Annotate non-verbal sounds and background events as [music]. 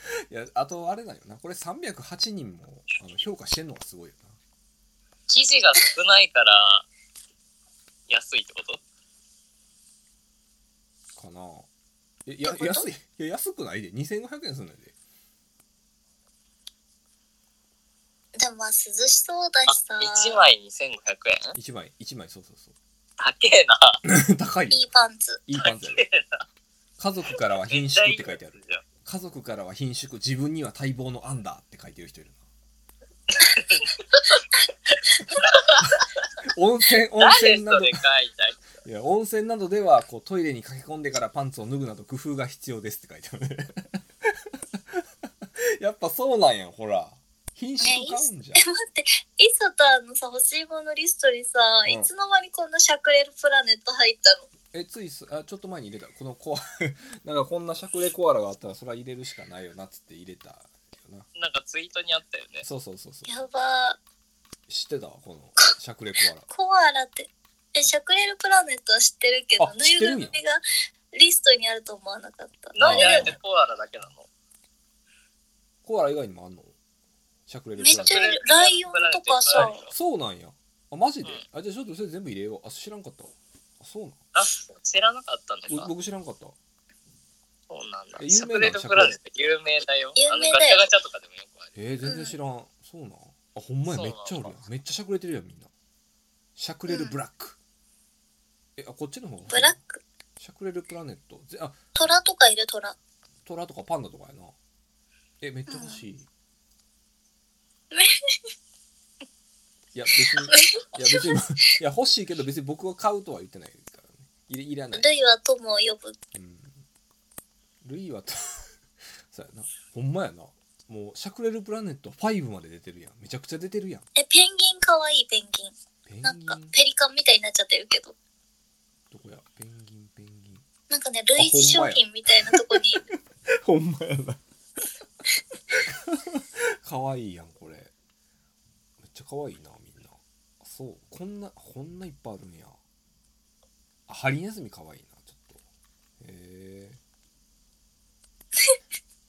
いやあとあれだよなこれ308人もあの評価してんのがすごいよな記事が少ないから安いってことかなえいやどういうこと安いいや安くないで2500円すんのやででもまあ涼しそうだあしさ、 1枚2500円1枚1枚そうそうそ高 [laughs] えなう高いよいいパンツ。いいパンツや高でえな家族からはめ貧っちゃ縮いっいて書いてあやるつじゃん家族からは貧縮自分には待望のアンダーって書いてる人い [laughs] るな温泉温誰泉そなどれ書いた人いや温泉などではこうトイレに駆け込んでからパンツを脱ぐなど工夫が必要ですって書いてある [laughs] ねやっぱそうなんやほら品種買うんじゃん、待って、イサとあのさ、欲しいものリストにさ、うんいつの間にこんなシャクレルプラネット入ったのえついすあちょっと前に入れたこのコア [laughs] なんかこんなしゃくれコアラがあったらそれは入れるしかないよなっつって入れたよななんかツイートにあったよねそうそうそうそやうば知ってたこのしゃくれコアラコアラって。え、シャクレルプラネットは知ってるけどあ、ぬいぐるみ知っがリストにあると思わなかった。なんであーなんでコアラだけなのコアラ以外にもあんのしゃくれるめっちゃいるライオンとかさ、そうなんやあマジで、うんあじゃあちょっとそれ全部入れようあ知らんかったわあそうなんあ知らなかったんだ僕か僕知らんかったそうなんだえシ有ャ名なクレのルプラネット有名だよ有あの名だよガチャガチャとかでもよくあるえー、全然知らん、そうなんあほんまやそうめなっんちゃおるやんめっちゃしゃくれてるやんみんなしゃくれるブラック、えあこっちの方ブラック、しゃくれるプラネットぜあトラとかいるトラ。トラとかパンダとかやなえめっちゃ欲しい、いや別にいや別にいや欲しいけど別に僕は買うとは言ってないからねいれいらないルイは友を呼ぶ。うんルイはと [laughs] そうやなほんまやなもうしゃくれるプラネット5まで出てるやんめちゃくちゃ出てるやんえ、ペンギンかわいいペンギン。ペンギンなんかペリカンみたいになっちゃってるけど。どこやペンギンペンギンなんかね、類似商品みたいなとこに。 [laughs] ほんまや [laughs] なかわいいやんこれめっちゃかわいいなみんなあそうこんなこんないっぱいあるんやあハリネズミかわいいなちょっと [laughs] へえ